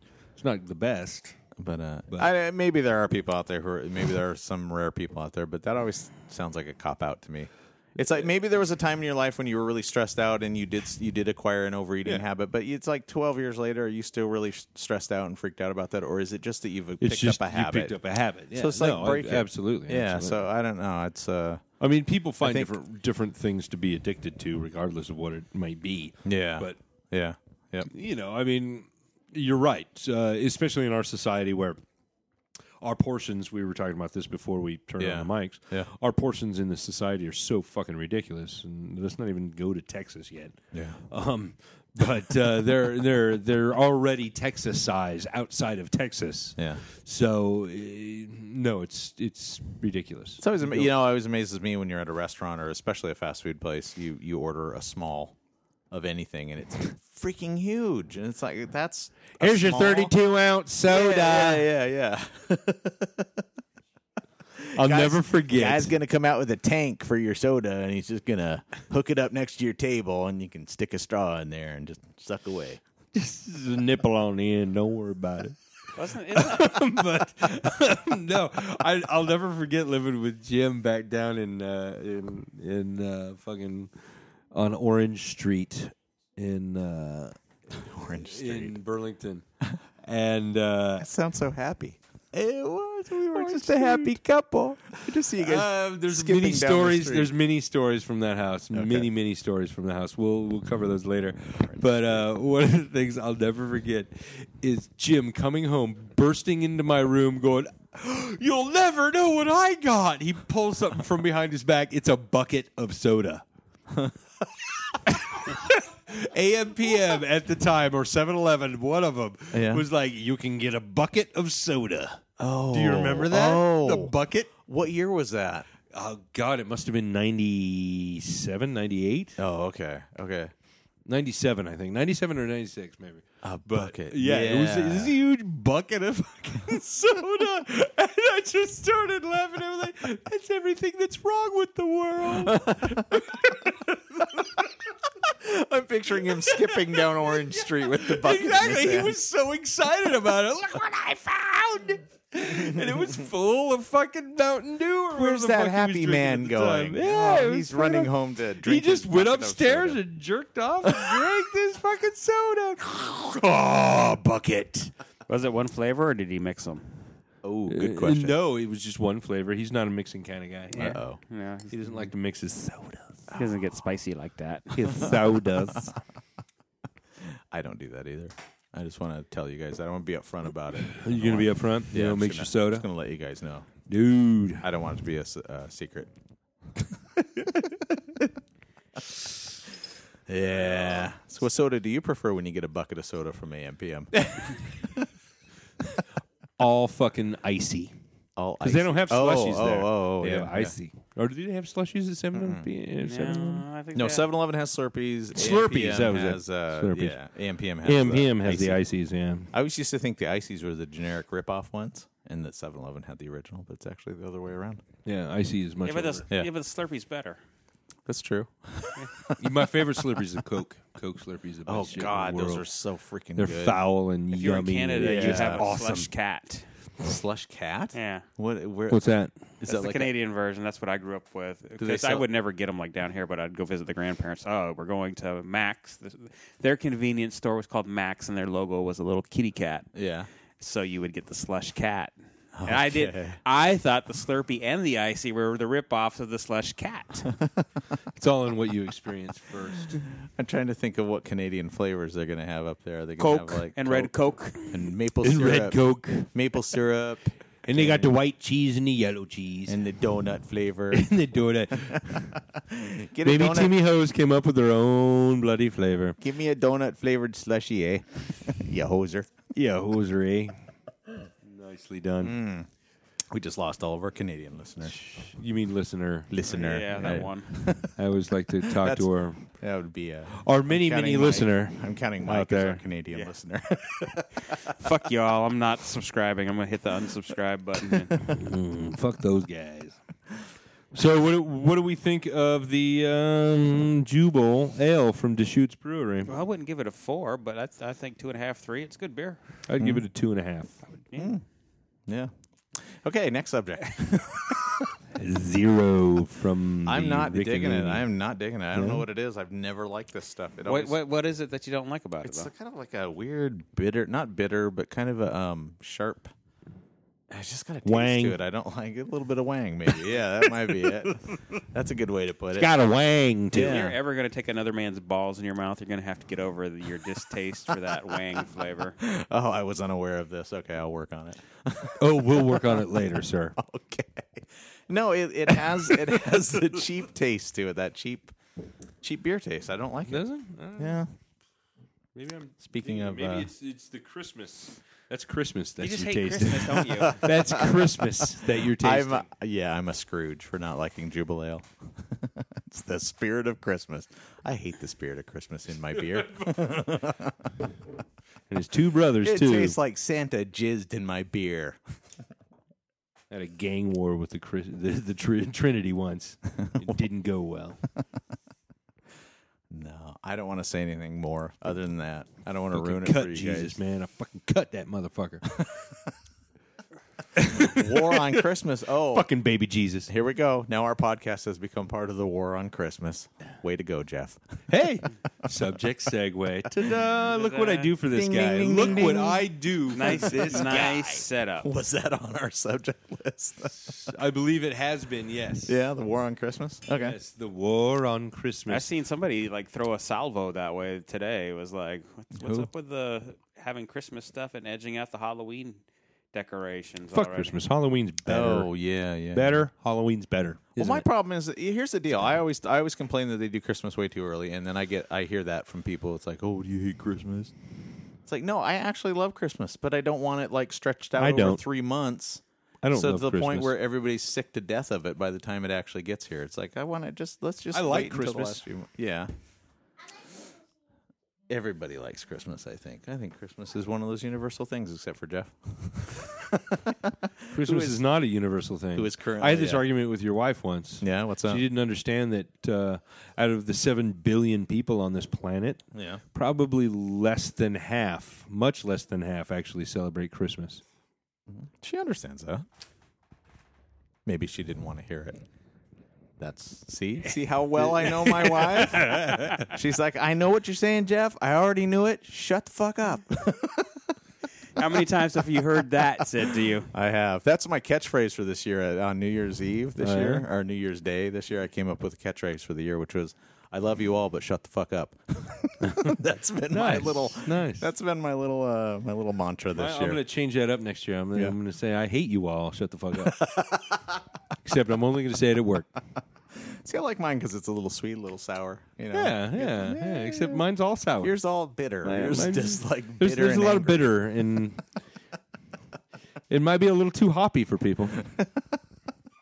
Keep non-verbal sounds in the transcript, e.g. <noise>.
It's not the best. But, uh, I, maybe there are people out there who are, maybe there are some rare people out there, but that always sounds like a cop out to me. It's like maybe there was a time in your life when you were really stressed out and you did you did acquire an overeating habit, but it's like twelve years later, are you still really s- stressed out and freaked out about that, or is it just that you've uh, It's picked just up a habit? you picked up a habit. Yeah, so it's like no, break it. absolutely. Yeah. absolutely. So I don't know. It's uh. I mean, people find think- different different things to be addicted to, regardless of what it might be. Yeah. But Yeah. Yep. you know, I mean, you're right, uh, especially in our society where our portions. We were talking about this before we turned Yeah. on the mics. Yeah. Our portions in this society are so fucking ridiculous, and let's not even go to Texas yet. Yeah. Um, but uh, they're they're they're already Texas size outside of Texas. Yeah. So uh, no, it's it's ridiculous. It's always ama- you know it always amazes me when you're at a restaurant or especially a fast food place. You you order a small of anything and it's freaking huge and it's like that's a small- ounce Yeah, yeah, yeah, yeah. <laughs> I'll never forget. Guy's gonna come out with a tank for your soda and he's just gonna hook it up next to your table and you can stick a straw in there and just suck away. <laughs> This is a nipple on the end. Don't worry about it. Wasn't, isn't <laughs> it? but <laughs> no, I, I'll never forget living with Jim back down in uh, in in uh, fucking on Orange Street in uh, Orange Street. in Burlington, and uh, Sounds so happy. It was. We were just Street. a happy couple. I just see you guys. Uh, there's skipping many down the stories. street. there's many stories from that house. Many many stories from the house. We'll we'll cover those later. But uh, one of the things I'll never forget is Jim coming home, bursting into my room, going, <gasps> "You'll never know what I got." He pulls something from behind his back. It's a bucket of soda. <laughs> AM PM at the time or 7-Eleven, one of them Yeah. was like, "You can get a bucket of soda." oh, Uh, Do you remember that? Oh. The bucket What year was that? Oh God, it must have been 97, 98? Oh, okay, okay. 97, I think. 97 or 96, maybe. A Yeah, it was this huge bucket of <laughs> fucking soda. and I just started laughing. I was like, that's everything that's wrong with the <laughs> world. I'm picturing him skipping <laughs> down Orange Street with the bucket. in his exactly. He hand. was so excited about it. Look what I found. and it was full of fucking Mountain Dew. Or whatever Where's the that fuck he was happy drinking man at the going? time. Yeah, it Oh, was he's fucking- running home to He drink. just his went bucket of upstairs soda. and jerked off and drank this fucking soda. <laughs> oh, bucket. was it one flavor or did he mix them? oh, good question. Uh, No, it was just one flavor. He's not a mixing kind of guy. Uh oh. Yeah, He doesn't like to mix his sodas. he doesn't get spicy like <sighs> that. His <laughs> sodas. I don't do that either. I just want to tell you guys. I don't want to be upfront <laughs> about it. Are you gonna be up front? You know, I'm mix just your gonna- soda, Just gonna let you guys know. dude. I don't want it to be a s- uh, secret. <laughs> yeah. So, what soda do you prefer when you get a bucket of soda from <laughs> AMPM? All fucking icy. All Because they don't have Oh, slushies oh, there. oh, oh, they yeah, have yeah. icy. Or do they have slushies at Seven Eleven? No, I think No, that- 7 Eleven has Slurpees. Slurpees, AMPM that was it. has, Uh, Slurpees. Yeah, AMPM has. AMPM the has the icy. ices. Yeah. I always used to think the ices were the generic rip-off ones, and that 7-Eleven had the original, but it's actually the other way around. Yeah, icy is much. Yeah, but the, Yeah. yeah. but the Slurpee's better. That's true. My favorite Slurpee's the Coke. Coke Slurpee's the best. <laughs> Oh shit in the God, those world. are so freaking they're good. foul and If you're yummy. in Canada, you Yeah. have a Awesome. slush cat. Slush cat? Yeah. What? Where? What's that? Is That's that the like a- Canadian version. That's what I grew up with. they Because I sell- would never get them like down here, but I'd go visit the grandparents. Oh, we're going to Max. This- Their convenience store was called Max, and their logo was a little kitty cat. yeah. So you would get the slush cat. And I did. I thought the Slurpee and the icy were the ripoffs of the slush cat. <laughs> It's all in what you experience first. I'm trying to think of what Canadian flavors they're gonna have up there. Are they gonna Coke have like and red Coke. and maple And syrup, red Coke, maple syrup, <laughs> and they got the white cheese and the yellow cheese, and <laughs> and the donut flavor. they do that. Get a Maybe donut. Timmy Hose came up with their own bloody flavor. Give me a donut flavored slushy, eh? <laughs> you hoser. Yeah, hosiery. Nicely done. We just lost all of our Canadian listeners. You mean listener? Listener, Yeah, right? that one. I always like to talk That's- to our That would be a our many many listener. I'm counting out Mike as our there. Canadian listener. Fuck y'all. I'm not subscribing. I'm gonna hit the unsubscribe button. <laughs> Mm, Fuck those guys. So what do, what do we think of the um, Jubal Ale from Deschutes Brewery? well, I wouldn't give it a four, but I, th- I think two and a half, three. It's good beer. I'd give it a two and a half. Mm. yeah. Okay, next subject. Zero from. I'm the not Rick and digging it. Morty. I am not digging it. I don't know what it is. I've never liked this stuff. It What, always, what what is it that you don't like about it? It's Though? kind of like a weird bitter, not bitter, but kind of a um sharp. I just got a taste Wang. to it. I don't <laughs> like it. A little bit of wang, maybe. Yeah, that might be it. <laughs> That's a good way to put it. got a wang to Yeah. If you're ever going to take another man's balls in your mouth, you're going to have to get over the, your distaste for that <laughs> wang flavor. Oh, I was unaware of this. Okay, I'll <laughs> work on it. it. Oh, we'll work on it later, sir. Okay. No, it, it has it has the cheap taste to it. That cheap cheap beer taste. I don't like it. it? Yeah. Maybe I'm Speaking of Maybe uh, it's it's the Christmas. <laughs> That's Christmas. That's you just your hate taste. Christmas, don't you? <laughs> That's Christmas that you're tasting. I'm uh, a, yeah, I'm a Scrooge for not liking Jubilale. <laughs> it's the spirit of Christmas. I hate the spirit of Christmas in my beer. and his two brothers it too. tastes like Santa jizzed in my beer. had a gang war with the Chris, the, the tr- Trinity <laughs> once. It didn't go well. No, I don't want to say anything more other than that. I don't want to ruin it cut for you Jesus, man! I fucking cut that motherfucker. <laughs> guys. <laughs> War on Christmas. Oh, fucking baby Jesus. here we go. Now our podcast has become part of the war on Christmas. Way to <laughs> go, Jeff. <laughs> Hey, subject segue. Ta-da! Look what I do for this Ding, guy. ding, ding, Look ding, what ding. I do. for <laughs> Nice, this guy. nice setup. Was that on our subject list? I believe it has been. Yes. <laughs> yeah, the war on Christmas. Okay. Yes. The war on I've Christmas. seen somebody like throw a salvo that way today. It was like, what- what's up with the having Christmas stuff and edging out the Halloween decorations? Fuck already? Christmas. Halloween's better. Oh yeah, yeah. Better. Halloween's better. Well, isn't my it? problem is here's the deal. I always I always complain that they do Christmas way too early, and then I get I hear that from people. It's like, oh, do you hate Christmas? It's like, no, I actually love Christmas, but I don't want it like stretched out I over don't. three months. I don't so love to the point Christmas. where everybody's sick to death of it by the time it actually gets here. It's like I want to just let's just I like wait until the Christmas. last few mo- yeah. Everybody likes Christmas. I think. I think Christmas is one of those universal things, except for Jeff. Christmas is, not a universal thing. who is currently- I had this yeah. argument with your wife once. Yeah, what's up? She didn't understand that uh, out of the seven billion people on this planet, Yeah. probably less than half, much less than half, actually celebrate Christmas. She understands that. Maybe she didn't want to hear it. That's see, <laughs> see how well I know my wife. <laughs> She's like, I know what you're saying, Jeff. I already knew it. Shut the fuck up. How many times have you heard that said to you? I have. That's my catchphrase for this year uh, on New Year's Eve this Oh, year or New Year's Day this year. I came up with a catchphrase for the year, which was, "I love you all, but shut the fuck up." <laughs> that's been my Nice. little Nice. That's been my little uh, my little mantra I, this am year. going to change that up next year. I'm going Yeah. to say, I hate you all. Shut the fuck up. <laughs> Except I'm only going to say it at work. See, I like mine because it's a little sweet, a little sour. You know. Yeah, yeah, yeah. Except mine's all sour. Yours all bitter. Yours mine- just like there's bitter. there's a and lot of angry. bitter, and <laughs> it might be a little too hoppy for people.